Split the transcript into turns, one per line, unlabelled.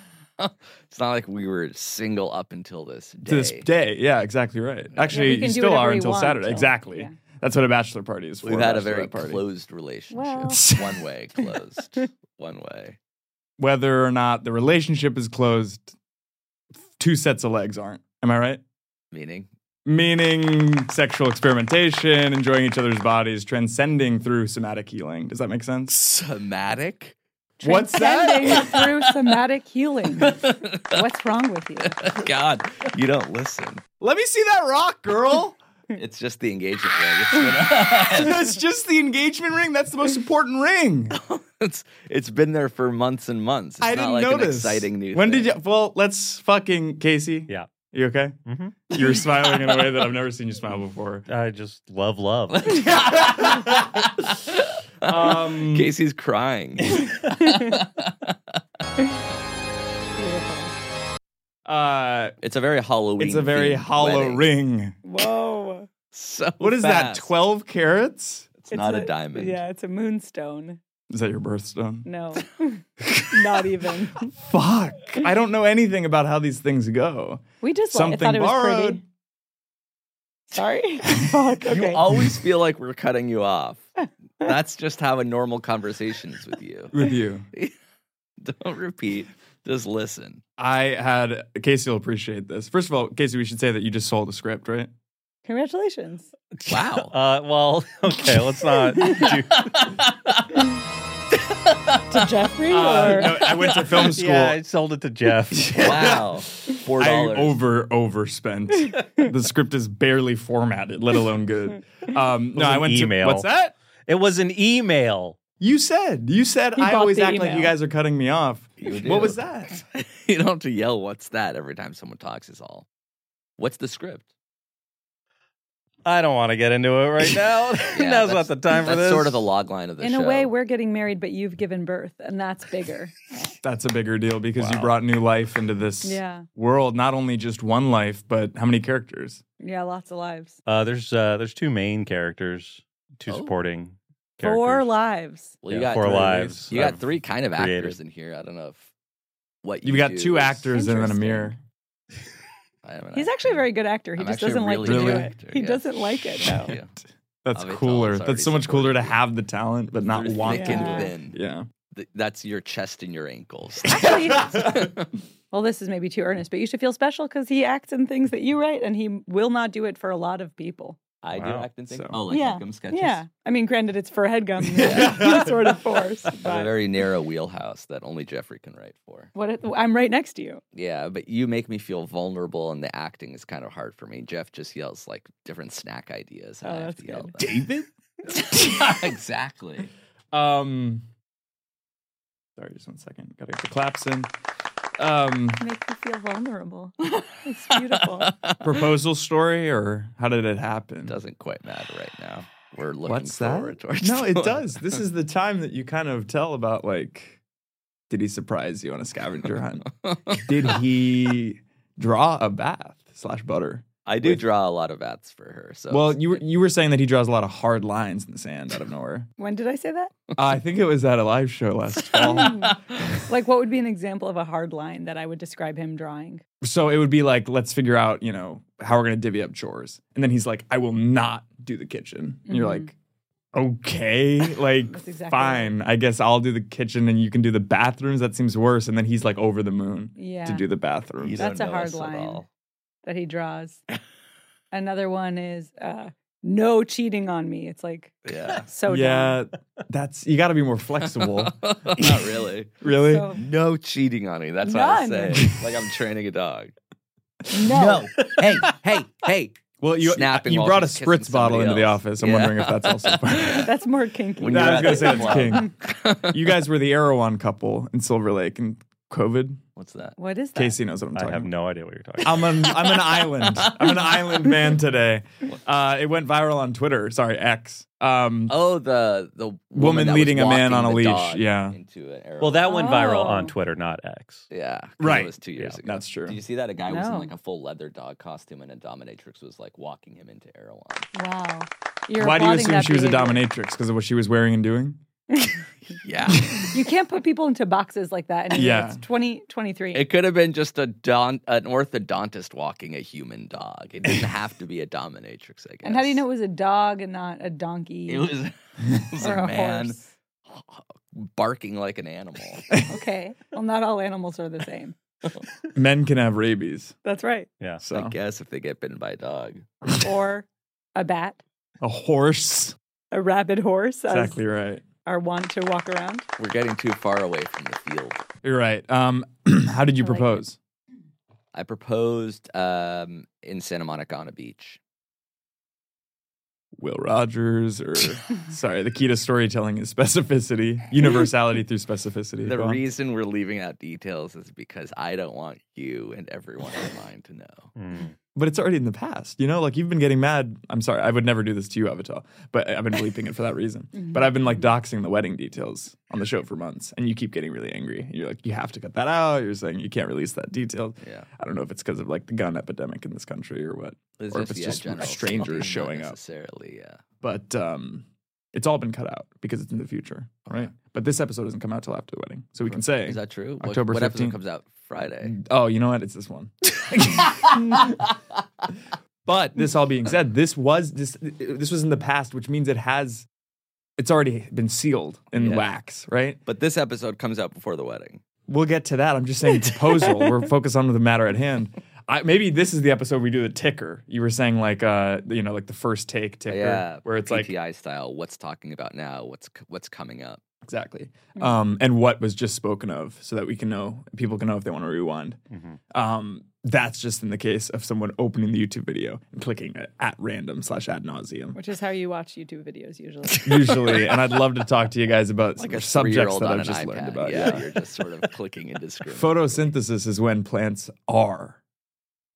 not like we were single up until this day.
to this day? Yeah, exactly right. Actually,
we
you
can do
still
whatever
are
we
until
want
Saturday.
till-
Exactly.
yeah.
That's what a bachelor party is for.
We've had a
bachelorette
very
party.
closed relationship.
Well-
One way closed. One way.
Whether or not the relationship is closed, two sets of legs aren't. Am I right?
Meaning?
meaning sexual experimentation, enjoying each other's bodies, transcending through somatic healing. Does that make sense?
Somatic?
What's
Transcending
that?
through somatic healing. What's wrong with you?
God, you don't listen.
Let me see that rock, girl.
It's just the engagement ring. It's been,
That's just the engagement ring. That's the most important ring.
it's, it's been there for months and months. It's
I
not
didn't
like
notice.
an exciting new
When
thing.
did you? Well, let's fucking Casey.
Yeah.
You okay?
Mhm.
You're smiling in a way that I've never seen you smile before.
I just love love.
Um,
Casey's crying.
Beautiful.
uh,
it's a very Halloween.
it's a very
themed
hollow
wedding.
ring.
Whoa.
So
What is that?
fast.
Twelve carats?
It's, not a, diamond.
Yeah, it's a moonstone.
Is that your birthstone?
No. Not even.
Fuck. I don't know anything about how these things go.
We just li-
Something
thought it was
borrowed.
pretty. Sorry. Fuck. Okay.
You always feel like we're cutting you off. That's just how a normal conversation is with you.
with you.
Don't repeat. Just listen.
I had Casey will appreciate this. First of all, Casey, we should say that you just sold a script, right?
Congratulations.
Wow.
Uh, well, okay, let's not. Do,
To Jeffrey
Uh,
or
no, I went to film school.
Yeah, I sold it to Jeff.
wow. Four
I
dollars.
over overspent. the script is barely formatted, let alone good. Um,
was
no, I
an
went
email.
to what's that?
It was an email.
You said you said
He
I
bought
always
the
act like you
email.
guys are cutting me off.
You do.
What was that?
you don't have to yell what's that every time someone talks is all what's the script
I don't want to get into it right now.
Yeah,
Now's
that's-
not the time for
that's
this.
sort of the log line of the
in
show
a way we're getting married but you've given birth and that's bigger.
That's a bigger deal because you
Wow.
brought new life into this
yeah.
world. Not only just one life, but how many characters?
Yeah, lots of lives.
Uh, there's uh, there's two main characters, two
Oh.
supporting characters.
Four lives.
well, you
yeah,
got
four
three,
lives
you got
I've
three kind of
created.
actors in here i don't know if what you
You've got
do
two
is-
actors and then a mirror.
I have an
He's
actor.
actually a very good actor. He
I'm
just
actually
doesn't like
really
to
good
do it.
actor,
He
yeah.
doesn't like it though.
Yeah.
That's
Avital is
cooler.
already
That's so much cooler to have the talent but not
Through
want
thick
it.
and
Yeah.
thin
Yeah.
Th- that's your chest and your ankles
Well, this is maybe too earnest, but you should feel special because he acts in things that you write and he will not do it for a lot of people.
i do
Wow.
act and think
So-
oh like
Yeah.
Beckham sketches
Yeah. I mean, granted, it's for headgum. Yeah. sort of force.
I have a
But
very narrow wheelhouse that only jeffrey can write for
what it, I'm right next to you.
Yeah, but you make me feel vulnerable, and the acting is kind of hard for me. Jeff just yells like different snack ideas, and
Oh,
I have
that's
to yell.
David?
them. exactly.
Um sorry, just one second. Gotta get the claps in. Um
Make you feel vulnerable. It's beautiful.
proposal story or how did it happen?
Doesn't quite matter right now. We're looking
What's
forward
that?
towards.
No, it
the-
does. This is the time that you kind of tell about like did he surprise you on a scavenger hunt? did he draw a bath slash butter?
I do
Wait.
draw a lot of bats for her. So
well,
it's-
you were you were saying that he draws a lot of hard lines in the sand out of nowhere.
when did I say that?
uh, I think it was at a live show last fall.
Hmm. Like, what would be an example of a hard line that I would describe him drawing?
So it would be like, let's figure out, you know, how we're gonna divvy up chores. And then he's like, I will not do the kitchen. And you're
Mhm.
like, okay, like
That's exactly right.
fine. I guess I'll do the kitchen and you can do the bathrooms. That seems worse. And then he's like over the moon
Yeah.
to do the bathrooms.
you
That's
don't
a
know
hard
us at
line.
all.
that he draws. Another one is uh, no cheating on me. It's like
Yeah,
so
yeah, that's you got to be more flexible.
not really.
really?
dumb.
No cheating on me. That's what I
Oh. None.
say. Like I'm training a dog.
So, no.
hey, hey, hey.
well, you
Snapping
you
while
brought a
she's kissing
spritz bottle into
somebody
the
else.
office. I'm
Yeah.
wondering if that's also part of it.
That's more kinky.
When
No,
you're
I was
at
gonna say
the club.
You guys were the Erewhon couple in Silver Lake in COVID.
What's that?
what is that?
Casey knows what I'm talking
I have
about.
no idea what you're talking. about.
I'm an I'm an island. I'm an island man today. Uh, it went viral on Twitter. Sorry, X. Um,
Oh, the the woman,
Woman
that was
leading a man on
walking
a
the
leash,
dog
yeah.
Into an arrow.
Well, that went viral
Oh.
on Twitter, not X.
yeah, 'cause
Right.
It was two years
Yeah,
ago.
that's true.
Did you see that? A guy was in
No.
like a full leather dog costume, and a dominatrix was like walking him into Erewhon.
Wow. You're
why do you
applauding
assume
that
she was a
behavior.
dominatrix? Because of what she was wearing and doing?
Yeah,
You can't put people into boxes like that. Anymore.
Yeah.
It's 2023.
it could have been just a don- an orthodontist walking a human dog. It didn't have to be a dominatrix, I guess.
and how do you know it was a dog and not a donkey
It was, it was
or
a,
a
man
horse?
barking like an animal.
Okay. Well, not all animals are the same.
Men can have rabies.
That's right.
Yeah.
So
I guess if they get bitten by a dog.
Or a bat,
a horse.
a rabid horse, as
Exactly right.
are wont to walk around.
We're getting too far away from the field.
You're right. Um, how did you
I like it.
propose?
I proposed um, in Santa Monica on a beach.
Will Rogers or sorry, the key to storytelling is specificity, universality through specificity.
The
Go on.
reason we're leaving out details is because I don't want you and everyone online to know.
Hmm.
Mm.
but it's already in the past. You know, like you've been getting mad. I'm sorry, I would never do this to you, Avatar, but I've been bleeping it for that reason. But I've been like doxing the wedding details on the show for months, and you keep getting really angry. You're like, you have to cut that out. You're saying you can't release that detail.
Yeah.
I don't know if it's because of like the gun epidemic in this country or what,
It's
or if it's
yeah,
just
general
strangers
stuff, not
showing up.
Necessarily, yeah.
But um, it's all been cut out because it's in the future,
Okay.
right? But this episode doesn't come out till after the wedding, so we can say.
Is that true? What-
October
what, episode
15th.
comes out Friday?
Oh, you know what? It's this one. but this all being said, this was this this was in the past, which means it has it's already been sealed in
Yeah.
wax, right?
But this episode comes out before the wedding.
We'll get to that. I'm just saying proposal. we're focused on the matter at hand. I, maybe this is the episode we do the ticker. You were saying like uh you know like the first take ticker
yeah,
where it's like
PTI style. What's talking about now? What's c- what's coming up?
exactly um and what was just spoken of so that we can know people can know if they want to rewind. Um that's just in the case of someone opening the YouTube video and clicking it at random slash ad nauseum.
which is how you watch YouTube videos usually.
Usually, and I'd love to talk to you guys about
Like
some
a
subjects
three-year-old
that
on
I've
an
just
iPad.
learned about.
Yeah, you're just sort of clicking indiscriminately.
Photosynthesis is when plants are.